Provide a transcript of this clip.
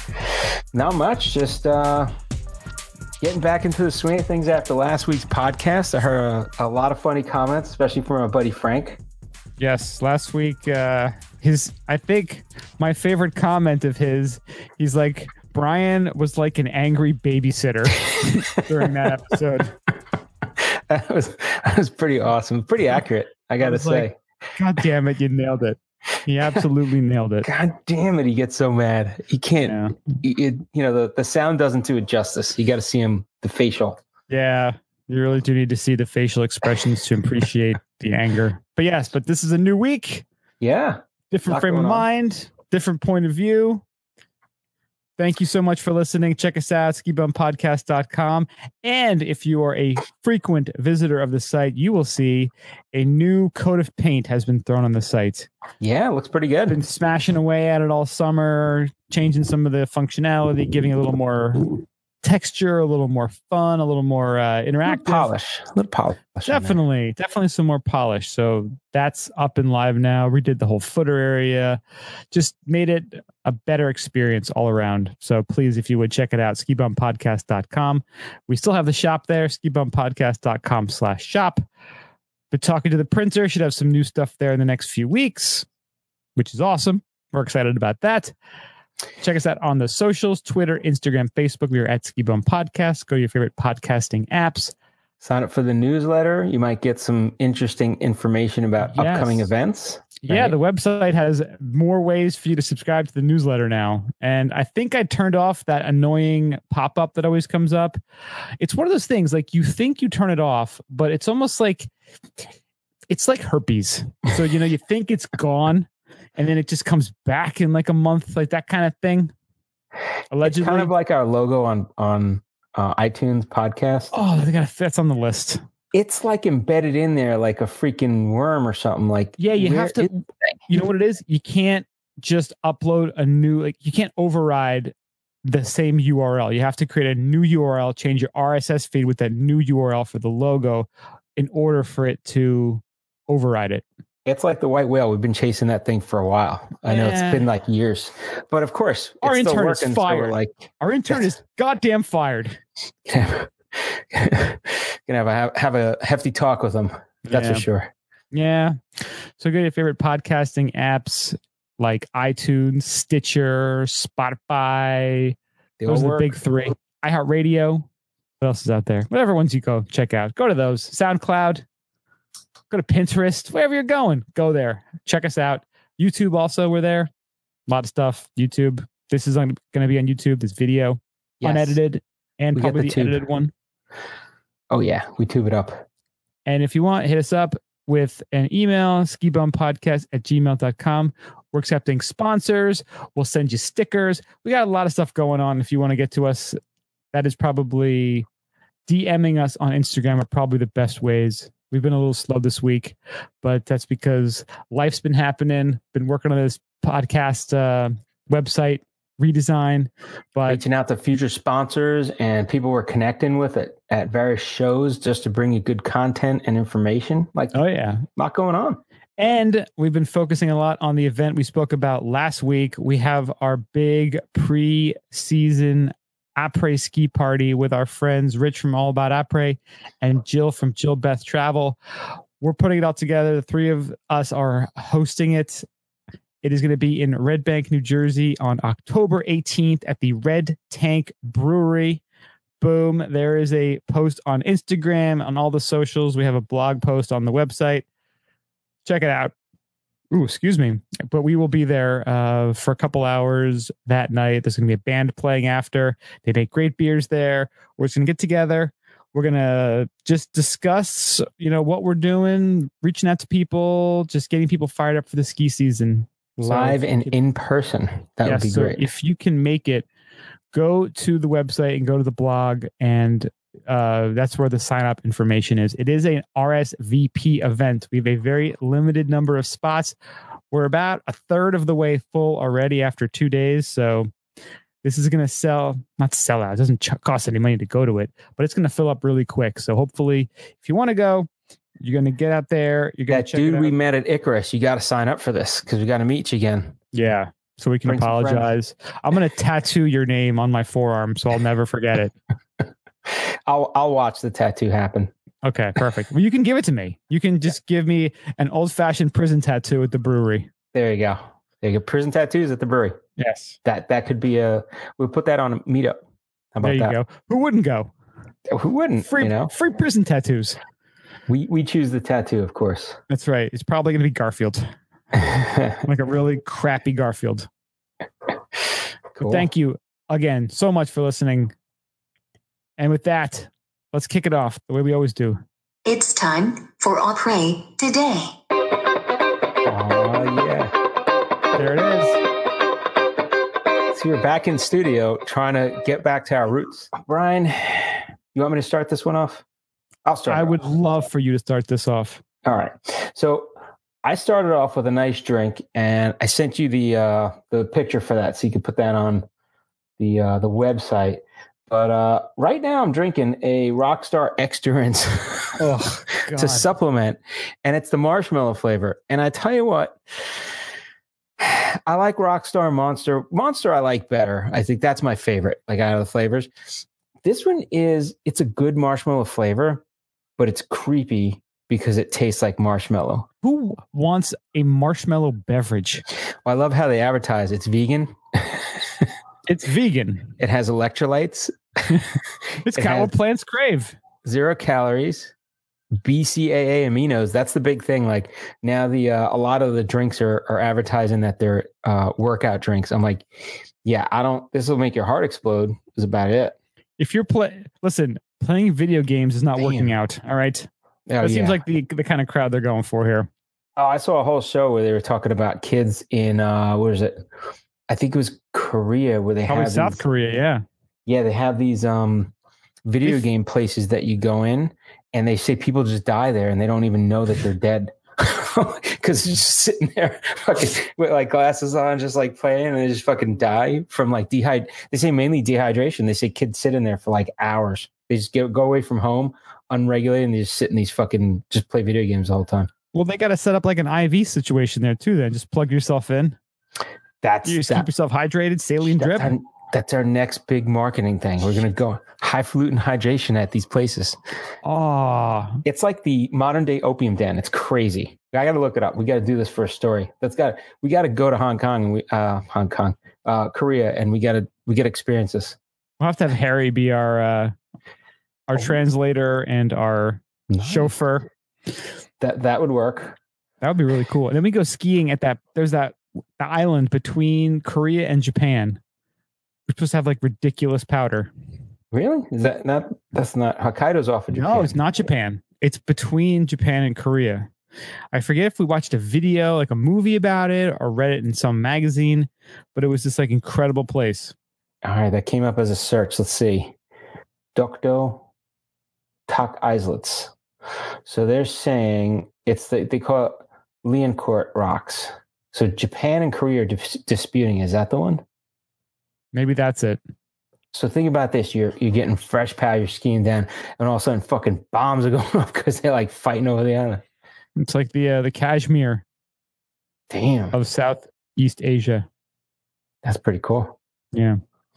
Not much. Just uh, getting back into the swing of things after last week's podcast. I heard a, a lot of funny comments, especially from my buddy Frank. Yes, last week, uh, his, I think my favorite comment of his, he's like, Brian was like an angry babysitter during that episode. that was that was pretty awesome, pretty accurate. I got to say. Like, God damn it, you nailed it. He absolutely nailed it. God damn it, he gets so mad. He can't. Yeah. He, it, you know, the the sound doesn't do it justice. You got to see him the facial. Yeah, you really do need to see the facial expressions to appreciate the anger. But yes, but this is a new week. Yeah, different frame of mind, different point of view. Thank you so much for listening. Check us out, skibumpodcast.com. And if you are a frequent visitor of the site, you will see a new coat of paint has been thrown on the site. Yeah, looks pretty good. Been smashing away at it all summer, changing some of the functionality, giving a little more texture, a little more fun, a little more uh, interactive. polish. A little polish. Definitely. Definitely some more polish. So that's up and live now. Redid the whole footer area. Just made it a better experience all around. So please, if you would check it out, skibumpodcast.com. We still have the shop there, skibumpodcast.com slash shop. But talking to the printer, should have some new stuff there in the next few weeks, which is awesome. We're excited about that. Check us out on the socials Twitter, Instagram, Facebook. We are at Ski Bum Podcast. Go to your favorite podcasting apps. Sign up for the newsletter. You might get some interesting information about yes. upcoming events. Right? Yeah, the website has more ways for you to subscribe to the newsletter now. And I think I turned off that annoying pop up that always comes up. It's one of those things like you think you turn it off, but it's almost like it's like herpes. So, you know, you think it's gone and then it just comes back in like a month, like that kind of thing. Allegedly, it's kind of like our logo on on uh, iTunes podcast. Oh, they got that's on the list. It's like embedded in there, like a freaking worm or something. Like yeah, you have to. You know what it is? You can't just upload a new like you can't override the same URL. You have to create a new URL, change your RSS feed with that new URL for the logo in order for it to override it. It's like the white whale. We've been chasing that thing for a while. I know it's been like years, but of course, our intern working, is fired. So like our intern is goddamn fired. Gonna have a have a hefty talk with him. That's yeah. for sure. Yeah. So go to your favorite podcasting apps like iTunes, Stitcher, Spotify. They those are the big three. iHeartRadio. What else is out there? Whatever ones you go check out. Go to those. SoundCloud go to Pinterest, wherever you're going, go there. Check us out. YouTube also, we're there. A lot of stuff. YouTube. This is going to be on YouTube. This video, yes. unedited, and we probably the, the edited one. Oh yeah, we tube it up. And if you want, hit us up with an email, skibumpodcast at gmail.com. We're accepting sponsors. We'll send you stickers. We got a lot of stuff going on. If you want to get to us, that is probably DMing us on Instagram are probably the best ways We've been a little slow this week, but that's because life's been happening. Been working on this podcast uh, website redesign, but reaching out to future sponsors and people we're connecting with at, at various shows just to bring you good content and information. Like, oh yeah, a lot going on. And we've been focusing a lot on the event we spoke about last week. We have our big pre-season après ski party with our friends Rich from All About Après and Jill from Jill Beth Travel. We're putting it all together. The three of us are hosting it. It is going to be in Red Bank, New Jersey on October 18th at the Red Tank Brewery. Boom. There is a post on Instagram, on all the socials. We have a blog post on the website. Check it out. Ooh, excuse me. But we will be there uh, for a couple hours that night. There's going to be a band playing after. They make great beers there. We're just going to get together. We're going to just discuss, you know, what we're doing, reaching out to people, just getting people fired up for the ski season. Live so and can, in person. That yes, would be great. So if you can make it, go to the website and go to the blog and uh, that's where the sign up information is. It is an RSVP event. We have a very limited number of spots. We're about a third of the way full already after two days. So this is going to sell, not sell out. It doesn't ch- cost any money to go to it, but it's going to fill up really quick. So hopefully, if you want to go, you're going to get out there. You're going That to check dude we met at Icarus, you got to sign up for this because we got to meet you again. yeah. So we can Bring apologize. I'm going to tattoo your name on my forearm, so I'll never forget it. I'll I'll watch the tattoo happen. Okay, perfect. Well, you can give it to me. You can just give me an old fashioned prison tattoo at the brewery. There you go. There you go. Prison tattoos at the brewery. Yes. That that could be a. We'll put that on a meetup. How about There you that? go. Who wouldn't go? Who wouldn't? Free, You know, free prison tattoos. we we choose the tattoo, of course. That's right. It's probably going to be Garfield, like a really crappy Garfield. cool. Thank you again so much for listening. And with that, let's kick it off the way we always do. It's time for Après today. Oh yeah. There it is. So we're back in studio trying to get back to our roots. Brian, you want me to start this one off? I'll start. I would off. love for you to start this off. All right. So I started off with a nice drink, and I sent you the uh, the picture for that, so you could put that on the uh, the website. But uh, right now, I'm drinking a Rockstar XDurance Oh, to supplement, and it's the marshmallow flavor. And I tell you what, I like Rockstar Monster. Monster, I like better. I think that's my favorite, like out of the flavors. This one is it's a good marshmallow flavor, but it's creepy because it tastes like marshmallow. Who wants a marshmallow beverage? Well, I love how they advertise it's vegan. It's vegan. it has electrolytes, It's It kind of what plants crave. zero calories, BCAA aminos. That's the big thing. Like now, the uh, a lot of the drinks are are advertising that they're uh, workout drinks. I'm like, yeah, I don't. This will make your heart explode. Is about it. If you're play, listen, playing video games is not Damn. working out. All right, Oh, that seems like the the kind of crowd they're going for here. Oh, I saw a whole show where they were talking about kids in uh, what is it? I think it was Korea where they Probably have South these, Korea. Yeah. Yeah, they have these um video If- game places that you go in and they say people just die there and they don't even know that they're dead. Cause they're just sitting there fucking with like glasses on, just like playing and they just fucking die from like dehyd they say mainly dehydration. They say kids sit in there for like hours. They just get, go away from home unregulated and they just sit in these fucking just play video games all the whole time. Well, they got to set up like an IV situation there too. Then just plug yourself in. That's You just that- keep yourself hydrated, saline drip. That's our next big marketing thing. We're gonna go highfalutin hydration at these places. Oh, It's like the modern day opium den. It's crazy. I got to look it up. We got to do this for a story. That's got. We got to go to Hong Kong and we uh Hong Kong, uh Korea, and we got to we get to experience this. we'll have to have Harry be our uh, our Oh. translator and our chauffeur. That that would work. That would be really cool. And then we go skiing at that. There's that the island between Korea and Japan. We're supposed to have like ridiculous powder. Really? Is that not? That's not Hokkaido's off of Japan. No, it's not Japan. It's between Japan and Korea. I forget if we watched a video, like a movie about it, or read it in some magazine, but it was this like incredible place. All right, that came up as a search. Let's see. Dokdo Tak Islets. So they're saying it's the, they call it Liancourt rocks. So Japan and Korea are dis- disputing. Is that the one? Maybe that's it. So think about this: you're you're getting fresh powder, you're skiing down, and all of a sudden, fucking bombs are going off because they're like fighting over the island. It's like the uh, the Kashmir Damn, of Southeast Asia. that's pretty cool. Yeah.